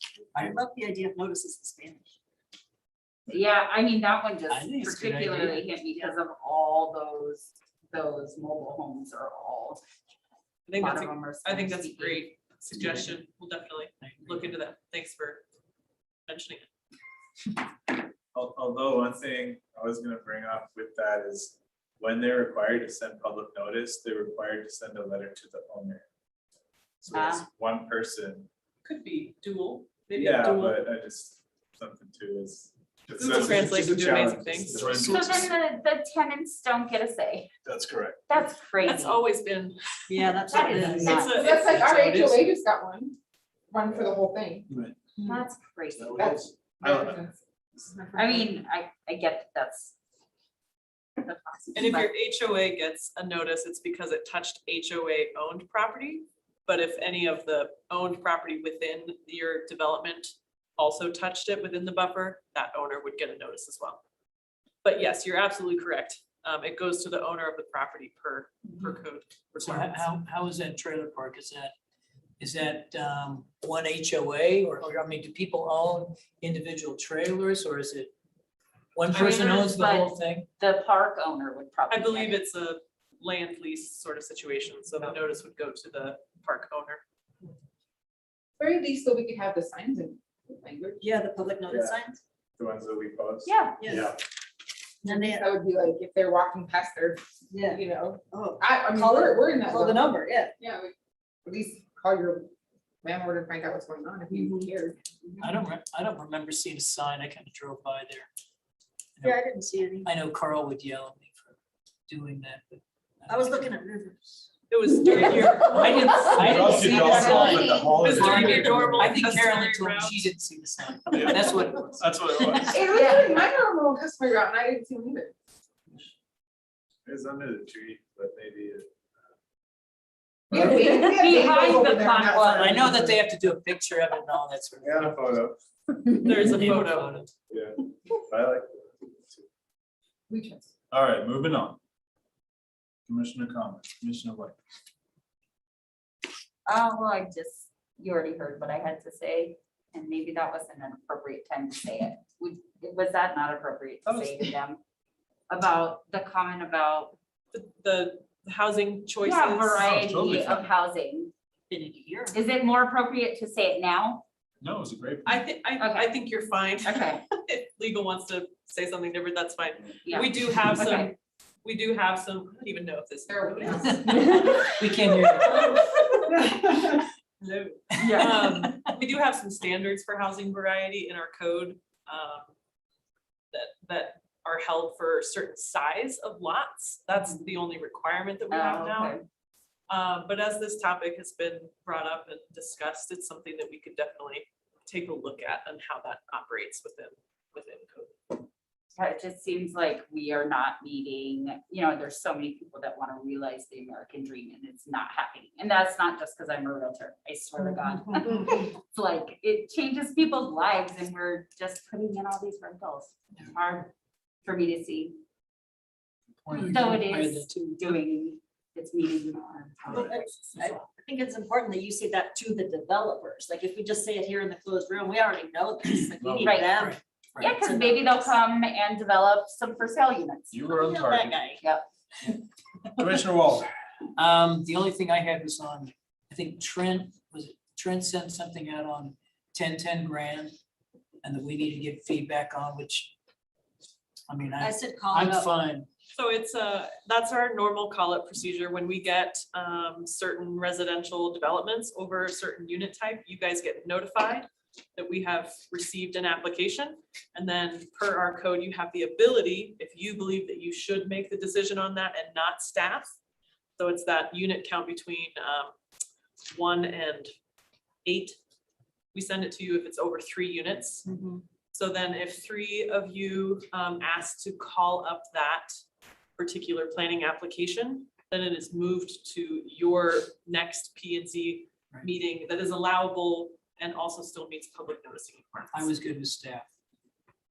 I love the idea of notices in Spanish. Yeah, I mean, that one I think just it's a good idea. particularly hit me because of all those, those mobile homes are all. I think a lot of that's, E a- them are I think that's a Spanish-speaking. great suggestion. We'll definitely look into that. Thanks for mentioning it. Al- Although one thing I was gonna bring up with that is when they're required to send public notice, they're required to send a letter to the owner. So it's Ah. one person, Could be dual, maybe a yeah, dual. but I just, something too is. it's- Google it's Translate just a would do amazing challenge. things. It's just- So then the, the tenants don't get a say. That's correct. That's crazy. That's always been, Yeah, that's That what it is is. nuts. it's a, That's like it's- our it is. HOA just got one, one for the whole thing. Hmm. That's crazy. That's- I don't know. This is my I first time. mean, I, I get that that's. that's awesome, And if but- your HOA gets a notice, it's because it touched HOA owned property. But if any of the owned property within your development also touched it within the buffer, that owner would get a notice as well. But yes, you're absolutely correct. Um, it goes to the owner of the property per, per code. So how- requirements. how, how is that trailer park? Is that, is that um, one HOA or, or, I mean, do people own individual trailers or is it? One I mean, person there's owns the whole thing? The park owner would probably. I believe get it's a land lease sort of situation, so the notice would go to the park owner. Very least, so we could have the signs in language. Yeah, the public notice signs. The ones that we post. Yeah, Yeah. And then they, That would be like if they're walking past their, yeah, you know, oh, I, I mean, Call we're, it- we're in that. call the zone. number, yeah. Yeah, we- at least call your landlord and find out what's going on if you Mm-hmm. care. I don't, re- I don't remember seeing a sign. I kind of drove by there. Yeah, I didn't see any. I know Carl would yell at me for doing that, but. I was looking at rivers. It was during your. I didn't, I didn't What else see you the don't want sign. with the holiday? Mr. Your normal- I think That's Carolyn very told me route. she didn't see the sign. Yeah. Uh, That's what it was. That's what it was. It was in my normal customer route and I didn't see them either. It was under the tree, but maybe it. We have- we have tables Behind the over there on that platform. side. I know that they have to do a picture of it and all that sort of. We had a photo, There's a photo. yeah, I like. it. We trust. All right, moving on. Commissioner comments, Commissioner White. oh, well, I just, you already heard what I had to say, and maybe that wasn't an appropriate time to say it. Would- Was that not appropriate to say to them? About the comment about the, the housing choices. Yeah, totally variety fine. of housing. Been in a year. Is it more appropriate to say it now? No, it was a great. I think, I, I think you're fine. Okay, If legal wants to say something different, that's fine. yeah. We do have some, Okay. we do have some, I don't even know if this. There we go. We can hear you. No. Yeah. Um, we do have some standards for housing variety in our code, um, that, that are held for certain size of lots. That's the only requirement that we have now. Mm-hmm. Oh, okay. Uh, but as this topic has been brought up and discussed, it's something that we could definitely take a look at and how that operates within, within code. Yeah, It just seems like we are not meeting, you know, there's so many people that want to realize the American dream and it's not happening. And that's not just because I'm a realtor, I swear to God. Mm-hmm. It's like, it changes people's lives and we're just putting in all these rentals. It's Hard for me to see Though it I had that is doing, it's meeting our. Well, I I think it's important that you say that to the developers. Like if we just say it here in the closed room, we already know this. Like we need Right. them. Yeah, because maybe they'll come and develop some for sale units. You were on Yeah, that target. guy. Commissioner Walter. Um, the only thing I had was on, I think Trent, was it Trent sent something out on ten, ten grand? And that we need to get feedback on, which, I mean, I I, said call I'm it up. fine. So it's a, that's our normal call-up procedure. When we get um, certain residential developments over a certain unit type, you guys get notified that we have received an application. And then per our code, you have the ability, if you believe that you should make the decision on that and not staff. So it's that unit count between um, one and eight. We send it to you if it's over three units. So then if three of you um ask to call up that particular planning application, then it is moved to your next P and Z Right. meeting that is allowable and also still meets public noticing I requirements. was good with staff.